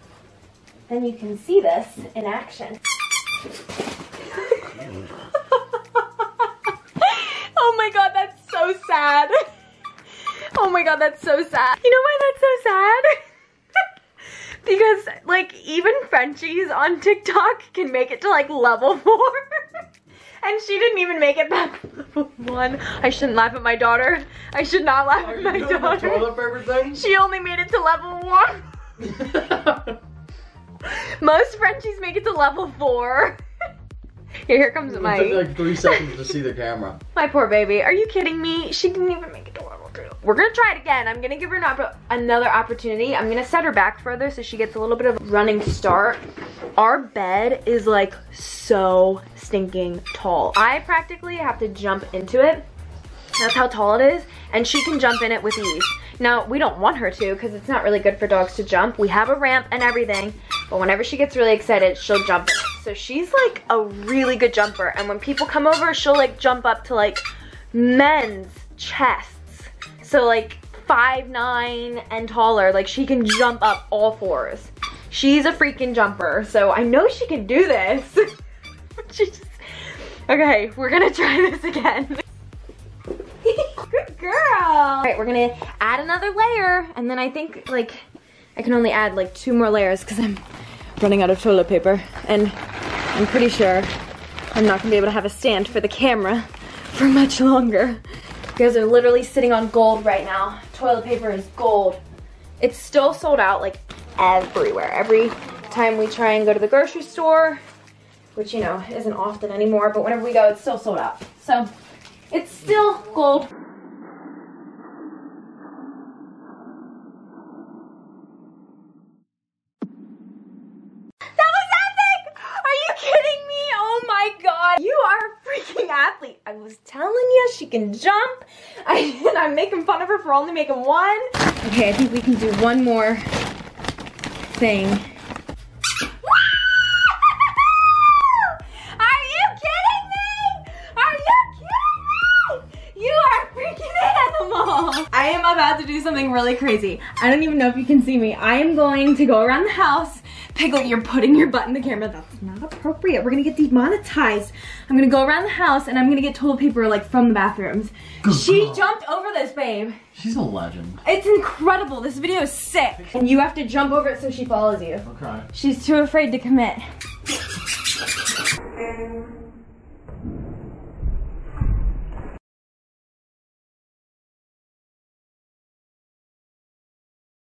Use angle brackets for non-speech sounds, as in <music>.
then you can see this in action. <laughs> oh my god, that's so sad. <laughs> Oh my god, that's so sad. You know why that's so sad? Because like even Frenchies on TikTok can make it to like level <laughs> four. and she didn't even make it back to level one. I shouldn't laugh at my daughter. I should not laugh at my daughter. She only made it to level one. <laughs> Most Frenchies make it to level four. here, here comes It my took like three seconds to see the camera. my poor baby. Are you kidding me? She didn't even make it to level two. We're gonna try it again. I'm gonna give her an opp another opportunity. I'm gonna set her back further so she gets a little bit of a running start. Our bed is like so stinking tall. I practically have to jump into it. That's how tall it is. And she can jump in it with ease. Now, we don't want her to because it's not really good for dogs to jump. We have a ramp and everything. But whenever she gets really excited, she'll jump in. So she's like a really good jumper. And when people come over, she'll like jump up to like men's chests. So like five nine and taller. Like she can jump up all fours. She's a freaking jumper. So I know she can do this. <laughs> just... Okay, we're gonna try <laughs> this again. Good girl. All right, we're gonna add another layer, and then I think like I can only add like two more layers because I'm running out of toilet paper, and I'm pretty sure I'm not gonna be able to have a stand for the camera for much longer. Guys are literally sitting on gold right now. Toilet paper is gold. It's still sold out like everywhere. Every time we try and go to the grocery store, which you know isn't often anymore, but whenever we go, it's still sold out. So it's still gold. That was epic! Are you kidding me? Oh my god. You are a freaking athlete. I was telling you she can jump. <laughs> I, and I'm making fun of her for only making one. Okay, I think we can do one more thing. <laughs> Are you kidding me? Are you kidding me? You are freaking animal. I am about to do something really crazy. I don't even know if you can see me. I am going to go around the house. Piglet, you're putting your butt in the camera. That's not appropriate. We're gonna get demonetized. I'm gonna go around the house and I'm gonna get toilet paper like from the bathrooms. Good she girl. jumped over this, babe. She's a legend. It's incredible. This video is sick. And you have to jump over it so she follows you. Okay. She's too afraid to commit. Um,